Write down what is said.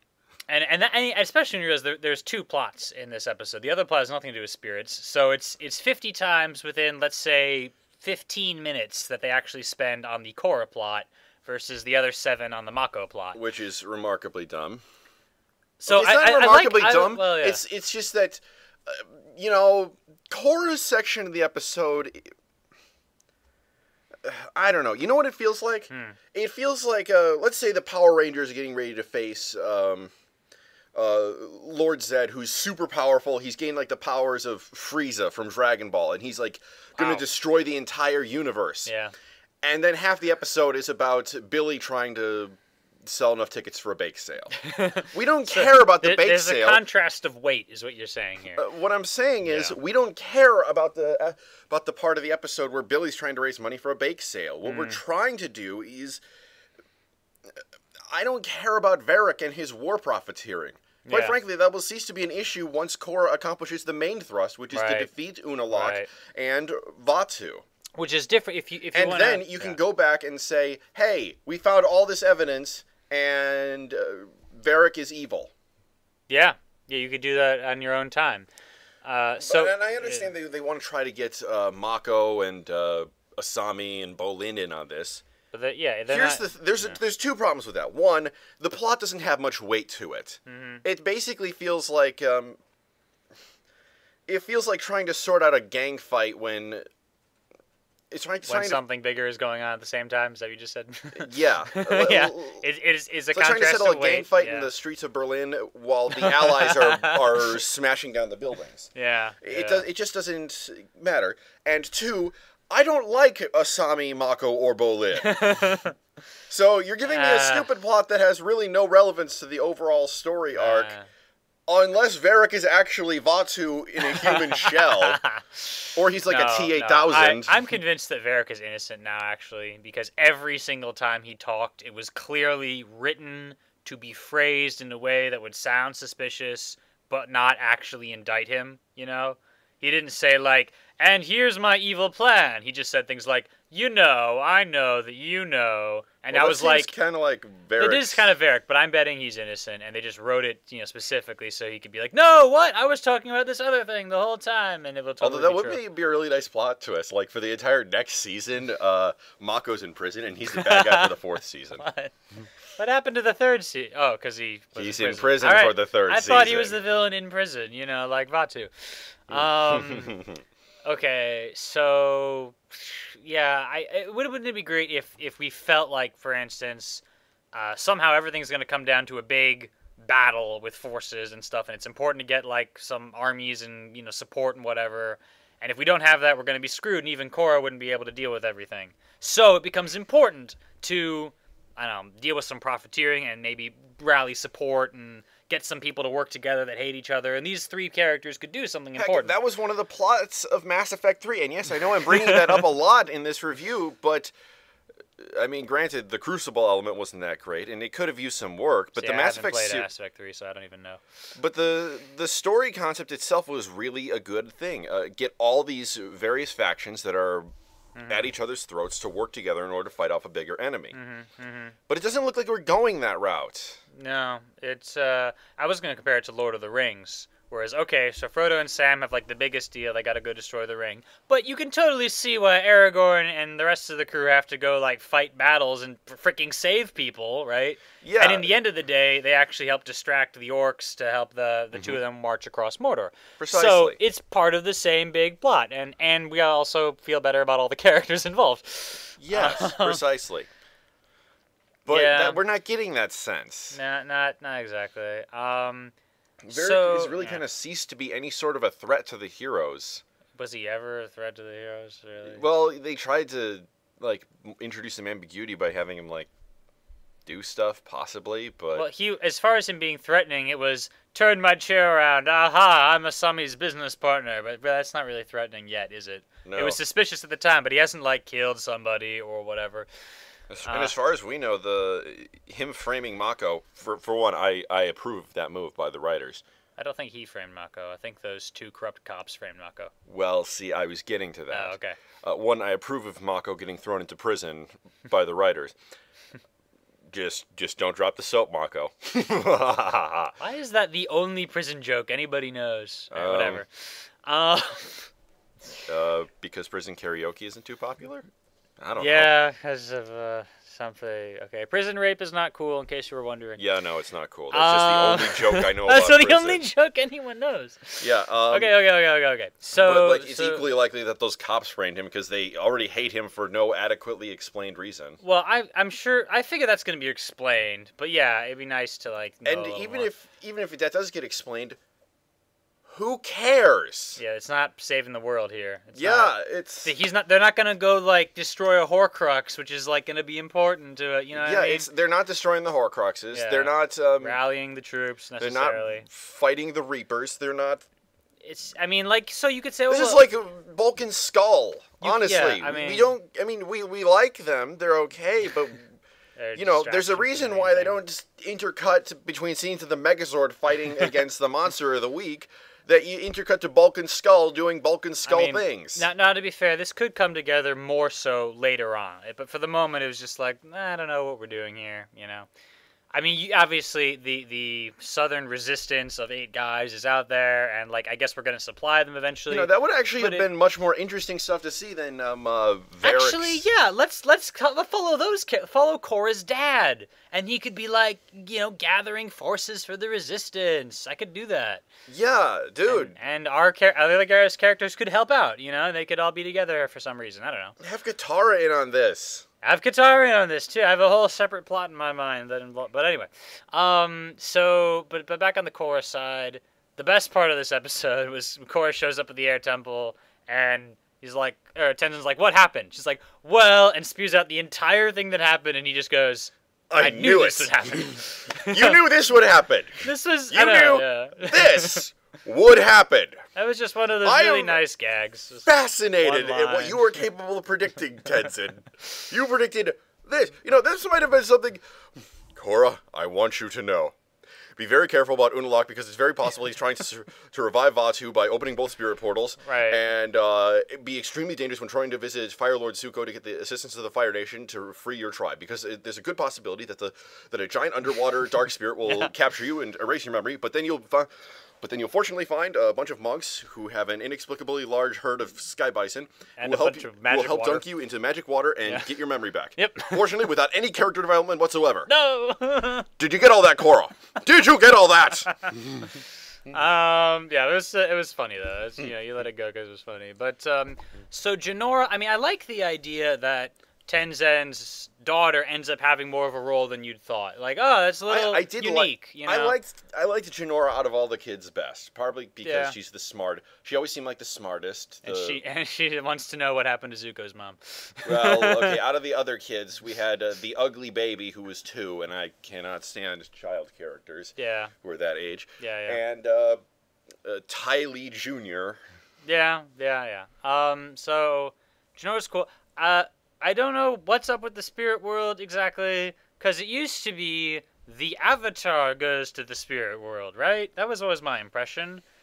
and and, that, and especially when you realize there, there's two plots in this episode. The other plot has nothing to do with spirits, so it's it's 50 times within let's say 15 minutes that they actually spend on the Korra plot versus the other seven on the Mako plot. which is remarkably dumb. So it's I, not I, I remarkably like, I- dumb. well, yeah. It's it's just that uh, you know Korra's section of the episode. I don't know. You know what it feels like? Hmm. It feels like uh, let's say the Power Rangers are getting ready to face um, uh, Lord Zed, who's super powerful. He's gained like the powers of Frieza from Dragon Ball, and he's like going to Wow. destroy the entire universe. yeah. And then half the episode is about Billy trying to sell enough tickets for a bake sale. We don't care about the There- bake there's sale. a contrast of weight, is what you're saying here. Uh, what I'm saying is, Yeah. we don't care about the uh, about the part of the episode where Billy's trying to raise money for a bake sale. What Mm. we're trying to do is, I don't care about Varrick and his war profiteering. Quite Yeah. frankly, that will cease to be an issue once Korra accomplishes the main thrust, which is Right. to defeat Unalaq Right. and Vaatu. Which is different if you if you And wanna, then you can yeah. go back and say, "Hey, we found all this evidence, and uh, Varrick is evil." Yeah, yeah, you could do that on your own time. Uh, so but, and I understand they, they want to try to get uh, Mako and uh, Asami and Bolin in on this. But the, yeah, they're Here's not- the th- there's yeah. there's two problems with that. One, the plot doesn't have much weight to it. Mm-hmm. It basically feels like um, it feels like trying to sort out a gang fight when it's trying, when trying to something bigger is going on at the same time. Is that what you just said? yeah yeah, it, it is it's a It's like trying to settle a gang fight yeah. in the streets of Berlin while the Allies are, are smashing down the buildings. Yeah, It yeah. does. It just doesn't matter. And two, I don't like Asami, Mako, or Bolin. so you're giving me a Ah. stupid plot that has really no relevance to the overall story arc, Uh, unless Varrick is actually Vaatu in a human shell, or he's like no, a T eight thousand. I'm convinced that Varrick is innocent now, actually, because every single time he talked, it was clearly written to be phrased in a way that would sound suspicious, but not actually indict him. You know, he didn't say like, "And here's my evil plan." He just said things like, "You know, I know that you know," and I was like, kind of like Varrick. It is kind of Varrick, but I'm betting he's innocent, and they just wrote it, you know, specifically so he could be like, "No, what? I was talking about this other thing the whole time, and it will totally Although that be would true." be, be a really nice plot twist. Like for the entire next season, uh, Mako's in prison and he's the bad guy for the fourth season. What? What happened to the third season? Oh, because he was He's in in prison, prison All right. for the third I thought he was the villain in prison, you know, like Vaatu. Um, okay, so yeah, I it would wouldn't it be great if if we felt like, for instance, uh, somehow everything's going to come down to a big battle with forces and stuff, and it's important to get like some armies and you know support and whatever. And if we don't have that, we're going to be screwed, and even Korra wouldn't be able to deal with everything. So it becomes important to, I don't know, deal with some profiteering and maybe rally support and get some people to work together that hate each other. And these three characters could do something Heck, important. that was one of the plots of Mass Effect 3. And yes, I know I'm bringing that up a lot in this review, but I mean, granted, the Crucible element wasn't that great, and it could have used some work. But See, the I Mass haven't Effect, played Mass Effect 3, so I don't even know. but the the story concept itself was really a good thing. Uh, get all these various factions that are Mm-hmm. at each other's throats to work together in order to fight off a bigger enemy. Mm-hmm, But it doesn't look like we're going that route. No, it's. Uh, I was going to compare it to Lord of the Rings. Whereas, okay, so Frodo and Sam have like the biggest deal. They got to go destroy the ring. But you can totally see why Aragorn and the rest of the crew have to go like fight battles and freaking save people, right? Yeah. And in the end of the day, they actually help distract the orcs to help the the two of them march across Mordor. Precisely. So it's part of the same big plot, and and we also feel better about all the characters involved. Yes, precisely. But Yeah. that, we're not getting that sense. Not not not exactly. Um, Varrick so has really yeah. kind of ceased to be any sort of a threat to the heroes. was he ever a threat to the heroes? Really? Well, they tried to like introduce some ambiguity by having him like do stuff, possibly, but Well, he, as far as him being threatening, it was turn my chair around. Aha, I'm a Asami's business partner. But, but that's not really threatening yet, is it? no. It was suspicious at the time, but he hasn't like killed somebody or whatever. As- uh, and as far as we know, the him framing Mako for for one, I I approve that move by the writers. I don't think he framed Mako. I think those two corrupt cops framed Mako. Well, see, I was getting to that. Oh, okay. Uh, one, I approve of Mako getting thrown into prison by the writers. Just, just don't drop the soap, Mako. Why is that the only prison joke anybody knows? Eh, Um, whatever. Uh, uh, because prison karaoke isn't too popular. I don't know. yeah, because of uh, Something. Okay. Prison rape is not cool, in case you were wondering. Yeah, no, it's not cool. That's just the only joke I know That's about the prison. only joke anyone knows. Yeah. Um, okay, okay, okay, okay, okay. So, but like, it's so- equally likely that those cops framed him because they already hate him for no adequately explained reason. Well, I, I'm sure. I figure that's going to be explained. But yeah, it'd be nice to like. Know And even more. if even if that does get explained, who cares? yeah, it's not saving the world here. It's Yeah, not- it's he's not. They're not going to go like destroy a Horcrux, which is like going to be important to it. You know yeah. I mean? It's they're not destroying the Horcruxes. Yeah. They're not. Um, Rallying the troops they're necessarily. not fighting the Reapers. They're not. It's. I mean, like, so you could say, This well, is like a Bulk and Skull. You- honestly, yeah, I mean, we don't. I mean, we we like them. They're okay, but you know, there's a reason why they don't just intercut between scenes of the Megazord fighting against the monster of the week. That you intercut to Bulk and Skull doing Bulk and Skull I mean, things. Now, now, to be fair, this could come together more so later on. But for the moment, it was just like, I don't know what we're doing here, you know. I mean, you, obviously, the the southern resistance of eight guys is out there, and like, I guess we're gonna supply them eventually. you know, that would actually have it- been much more interesting stuff to see than um, uh, Actually, yeah, let's let's let's follow those follow Korra's dad, and he could be like, you know, gathering forces for the resistance. I could do that. Yeah, dude. And, and our char- other guys' characters could help out. You know, they could all be together for some reason. I don't know. Have Katara in on this. I have Katara on this too. I have a whole separate plot in my mind that involves. But anyway, um, so but but back on the Korra side, the best part of this episode was Korra shows up at the air temple and he's like, or Tenzin's like, "What happened?" She's like, "Well," and spews out the entire thing that happened, and he just goes, I, "I, knew, knew it. this would happen." you knew this would happen. this was. You I don't know, knew yeah. This would happen. that was just one of those I really nice gags. Just- Fascinated at what you were capable of predicting, Tenzin. you predicted this. You know, this might have been something. Korra, I want you to know. Be very careful about Unalaq because it's very possible he's trying to to revive Vaatu by opening both spirit portals. Right. And uh, be extremely dangerous when trying to visit Fire Lord Zuko to get the assistance of the Fire Nation to free your tribe because it, there's a good possibility that the that a giant underwater dark spirit will capture you and erase your memory. But then you'll fi- but then you'll fortunately find a bunch of monks who have an inexplicably large herd of sky bison And who will help bunch you, will help water. dunk you into magic water and Yeah. get your memory back. Yep. Fortunately, without any character development whatsoever. no. Did you get all that, Korra? Did you get all that? Um, yeah, it was uh, it was funny though. It's, you know, you let it go because it was funny. But um, so Jinora, I mean, I like the idea that Tenzin's daughter ends up having more of a role than you'd thought. Like, oh, that's a little I, I did unique. like. you know? I liked. I liked Jinora out of all the kids best, probably because Yeah. she's the smart. She always seemed like the smartest. and she and she wants to know what happened to Zuko's mom. well, okay. Out of the other kids, we had uh, the ugly baby who was two, and I cannot stand child characters yeah, who are that age. yeah, yeah, And uh, uh, Ty Lee Jr. yeah, yeah, yeah. Um, so Jinora's cool. Uh, I don't know what's up with the spirit world exactly, because it used to be the Avatar goes to the spirit world, right? That was always my impression.